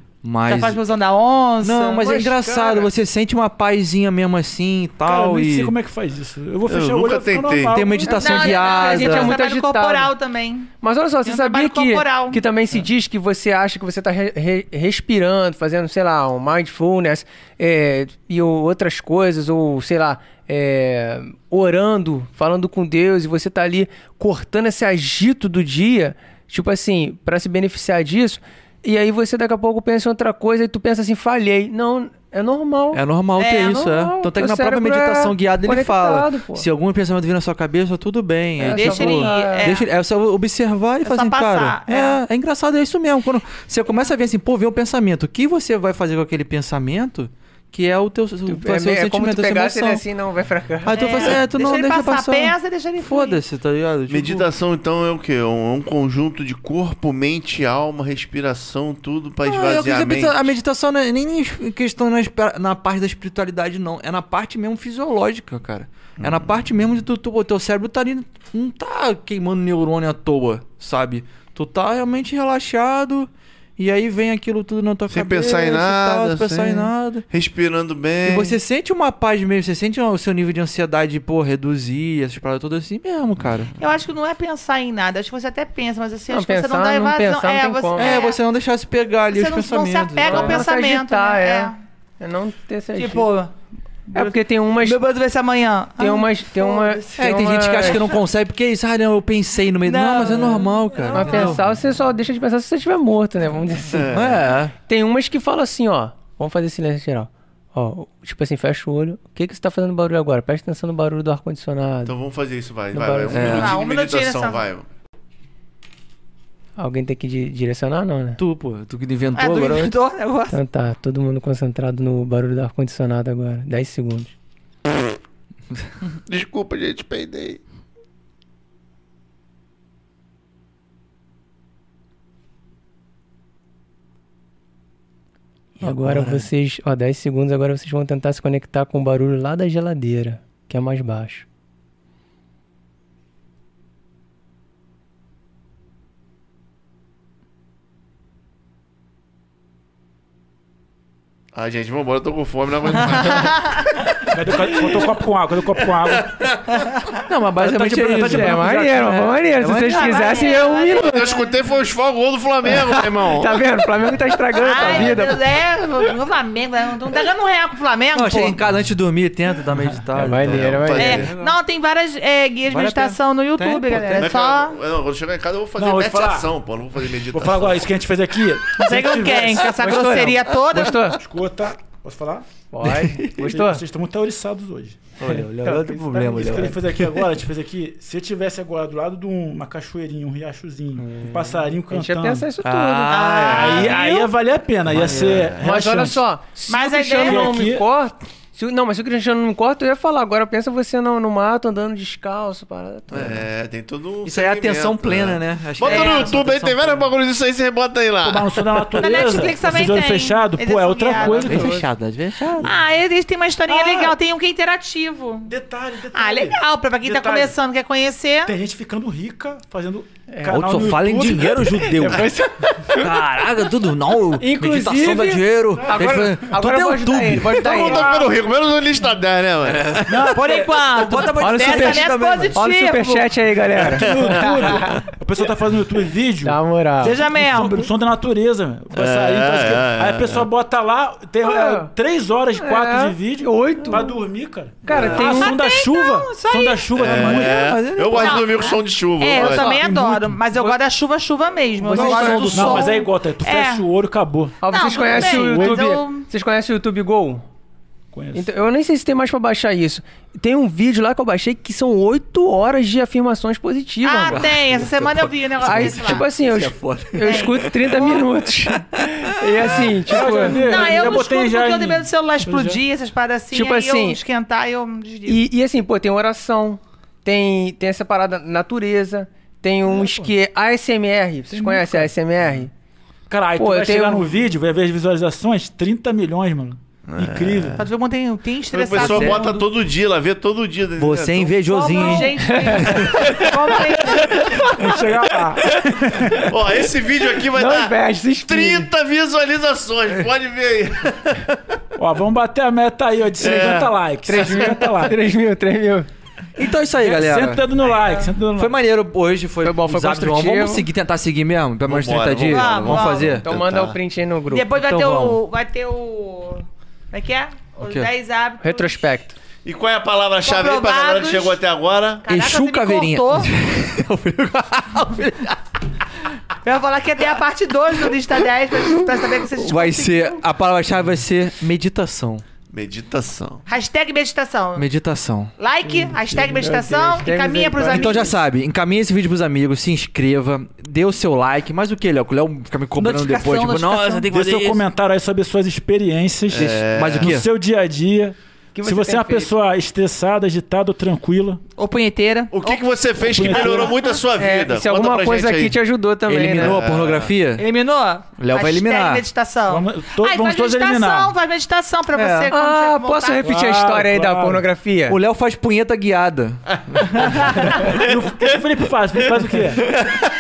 Mas... Já faz fusão da onça. Não, mas, é Mas, engraçado, cara- você sente uma pazinha mesmo assim e Cara, eu tal. nem e sei como é que faz isso. Eu vou Eu fechar o nunca olho, vai ficar tentei. normal. Tem meditação Não, guiada. A gente faz É um muito trabalho agitado. corporal também. Mas olha só, você um sabia trabalho que, corporal. É. que também se diz que você acha que você tá re- re- respirando, fazendo, sei lá, um mindfulness é, e ou- outras coisas, ou sei lá, é, orando, falando com Deus, e você tá ali cortando esse agito do dia, tipo assim, pra se beneficiar disso, e aí você daqui a pouco pensa em outra coisa e tu pensa assim, falhei. Não, é normal. É normal ter É isso, é. normal, Então, até que teu na própria cérebro é meditação guiada ele fala. conectado, pô. Se algum pensamento vir na sua cabeça, tudo bem. É, deixa tipo, ele ir, é. deixa ele- é só observar e É fazer só assim, passar, cara. É. é engraçado, é isso mesmo. Quando você começa a ver assim, pô, vê um pensamento. O que você vai fazer com aquele pensamento que é o teu, o, é, vai ser o sentimento, é como tu a sua pegasse ele emoção. assim, não, vai pra cá. Aí tu fala assim, é, tu não deixa passar. Pensa, deixa ele fluir. Foda-se, tá ligado? Tipo, Meditação, então, é o quê? É um, é um conjunto de corpo, mente, alma, respiração, tudo pra Ah, eu esvaziar acredito a que mente. a meditação não é nem em questão na, espe- na parte da espiritualidade, não. É na parte mesmo fisiológica, cara. É Hum. na parte mesmo de tu, tu o teu cérebro tá ali, não tá queimando neurônio à toa, sabe? Tu tá realmente relaxado e aí vem aquilo tudo na tua Sem cabeça. pensar em e tal, nada, sem pensar sem- É. em nada. Respirando bem. E você sente uma paz mesmo, você sente o seu nível de ansiedade, pô, reduzir, essas paradas todas assim mesmo, cara. Eu acho que não é pensar em nada. Acho que você até pensa, mas assim, Não, acho que você pensar, não dá não evasão. pensar, não é, tem você, como. É, você não deixar se pegar ali você os não, não pensamentos. né? se apega ao sabe? pensamento. pensamento, agitar, né? É não ter esse É. agito. Tipo, É porque tem umas. meu Deus vai ser amanhã. Tem Ah, umas. Tem um uma. foda-se. É, tem gente que acha que não consegue, porque é isso, ah, não, eu pensei no meio. Não, Não, mas é normal, cara. Mas entendeu? pensar, você só deixa de pensar se você estiver morto, né? Vamos dizer assim. É. Tem umas que falam assim, ó. Vamos fazer silêncio geral. Ó, tipo assim, fecha o olho. O que, que você tá fazendo barulho agora? Presta atenção no barulho do ar-condicionado. Então vamos fazer isso, vai. Não Vai, vai. vai. Um É. minutinho Ah, de um minutinho meditação, nessa- vai. Alguém tem que di- direcionar, não, né? Tu, pô, tu que inventou É do agora. inventor o negócio. Então tá, todo mundo concentrado no barulho do ar-condicionado agora. 10 segundos. Desculpa, gente, peidei. E agora, vocês, ó, 10 segundos, agora vocês vão tentar se conectar com o barulho lá da geladeira, que é mais baixo. Ah, gente, vambora, eu tô com fome, não aguento mais. Cadê, cadê, botou o copo com água, cadê o copo com água? Não, mas basicamente basicamente é é isso. isso. É, mas- pô, maneiro. Se vocês quisessem, eu um minuto. eu escutei, foi os fogos, gol do Flamengo, meu irmão. Tá vendo? O Flamengo tá estragando a tua Ai, meu vida. Deus, é, o Flamengo, né? não tá dando um real com o Flamengo, Não, pô. chega em casa antes de dormir, tenta dar meditar. É maneiro, é maneiro. É, né? É. não, tem várias é, guias de Vale a meditação no YouTube, Tem, pô, galera. Como É é que eu- só... Não, quando chegar em casa eu vou fazer Não, vou te falar. meditação, pô. Não vou fazer meditação. Vou falar agora, isso que a gente fez aqui. Não sei com quem, com essa grosseria toda. Gostou? Escuta. Posso falar? Pode. Gostou? Vocês estão muito ouriçados hoje. Olha, o Léo é outro problema, Tá, Isso Léo. que ele fez aqui agora, a gente fez aqui. Se eu tivesse agora do lado de um- uma cachoeirinha, um riachozinho, um passarinho Hum. A gente ia cantando. pensar isso tudo. Ah, Aí, Ah, aí viu? ia valer a pena, ia ser. Mas olha relaxante. só, se Mas o a Cristiano ideia é não aqui- me corta. se o- não, mas se o Cristiano não me corta, eu ia falar. Agora pensa você no, no mato andando descalço, parada. tá. toda. É, tem todo um. Isso aí é atenção segmento, plena, né? Acho Bota que é no atenção- YouTube aí, atenção tem vários plena. bagulhos disso aí, você bota aí Pô, mas lá. não sou da natureza. Netflix também vocês de olho tem. fechado, pô, é Eles outra são coisa. Bem guiados. cara. fechado, às vezes é fechado. Ah, eles têm uma historinha Ah. legal, tem um que é interativo. Detalhe, detalhe. Ah, legal, pra pra quem tá Detalhe. começando, quer conhecer. Tem gente ficando rica fazendo. Outro É. canal só no fala em YouTube. É, dinheiro judeu. Caraca, tudo não. Inclusive- meditação dá dinheiro. Agora, Tem que fazer- agora tudo eu é vou ajudar ele, YouTube. vou ajudar Todo mundo ele. tá ficando rico, menos o lista 10, né, mano? Não, Por enquanto. Bota mais Olha o dessa, superchat né, também, mano. positivo. Olha o superchat aí, galera. no YouTube. A pessoa tá fazendo no YouTube vídeo. Na moral. Seja O som, membro. o som da natureza. meu. O passarinho é, faz que- é, aí é. a pessoa bota lá, tem Ah. é, três horas, quatro É, de vídeo. oito. Pra dormir, cara. Cara, tem ah, um- som da chuva. então, isso som aí. da chuva é. muito. mas É, ele eu não- gosto de dormir com som de chuva. É, eu gosto. também é adoro, mas eu gosto da chuva, chuva mesmo. Eu Vocês não são gosto do do- sol. Não, mas é igual, tá? tu É. fecha o ouro, acabou. Ó, Não, vocês tudo conhecem bem, o mas YouTube? eu- Vocês conhecem o YouTube Go? Conheço. Então, eu nem sei se tem mais pra baixar isso. Tem um vídeo lá que eu baixei que são 8 horas de afirmações positivas. Ah, mano. tem. Essa semana eu vi o negócio Aí, desse tipo lá. assim, eu, Isso é foda. eu escuto 30 minutos. E assim, tipo. Ah, já vi. já Não, eu não escuto botei porque já eu em- tenho medo do celular já- explodir, essas paradas assim, Tipo aí eu assim, esquentar e eu me desligo. E, e assim, pô, tem oração, tem, tem essa parada natureza, tem um uns que. ASMR, vocês conhecem a ASMR? Cara, aí Pô, tu vai eu tenho- chegar um- no vídeo, vai ver as visualizações, 30 milhões, mano. É. Incrível. Pra tu ver como tem, um- tem A estressado. assim. pessoa todo bota mundo. todo dia, ela vê todo dia. Você é Então, invejosinho, Como hein? gente- como gente- Tem que chegar lá. Ó, esse vídeo aqui vai Não dar inveja, se inspira. 30 visualizações, pode ver aí. Ó, vamos bater a meta aí, ó, de É. 50 likes. 50 likes. 3 mil, 3 mil. Então é isso aí, Senta o galera. dedo no like, senta o dedo no Foi like. maneiro hoje, foi, Foi bom, foi os hábitos bons. construtivo. Vamos seguir, tentar seguir mesmo, pelo menos 30 Vambora, dias. vambora, Vamos, vamos. fazer. Então Tentar. manda o print aí no grupo. Depois vai Então ter o. vamos. Vai ter o. Como é que é? O Os quê? 10 hábitos. Retrospecto. E qual é a palavra-chave aí pra Comprovados. galera que chegou até agora? Caraca, Exu você me Caveirinha. cortou. O Felipe- o Felipe- Eu vou falar que tem a parte 2 do Lista 10 pra, pra saber que vocês Vai ser. A palavra-chave vai ser meditação. Meditação. Hashtag meditação. Meditação. Like, hashtag meditação e Deus. caminha pros amigos. Então já sabe, encaminha esse vídeo pros amigos, se inscreva, dê o seu like, mas o que, Léo? Que O Léo fica me cobrando Notificação, depois, tipo, notificação. nossa, tem que Dê fazer seu isso. comentário aí sobre as suas experiências. É. Mas o no quê? seu dia a dia. Que se você você tem é uma feito? pessoa estressada, agitada ou tranquila, Ou punheteira. O que, que você fez que melhorou muito a sua É, vida? se Conta alguma pra coisa gente aqui aí. te ajudou também, Eliminou né? a pornografia? Eliminou? É. Léo vai Hashtag eliminar. meditação. Vamos- to- Aí vamos faz todos meditação, eliminar. faz meditação É. pra você. quando você Ah, voltar. posso repetir a Claro, história aí da claro. pornografia? O Léo faz punheta guiada. O que o Felipe faz? O Felipe faz o quê?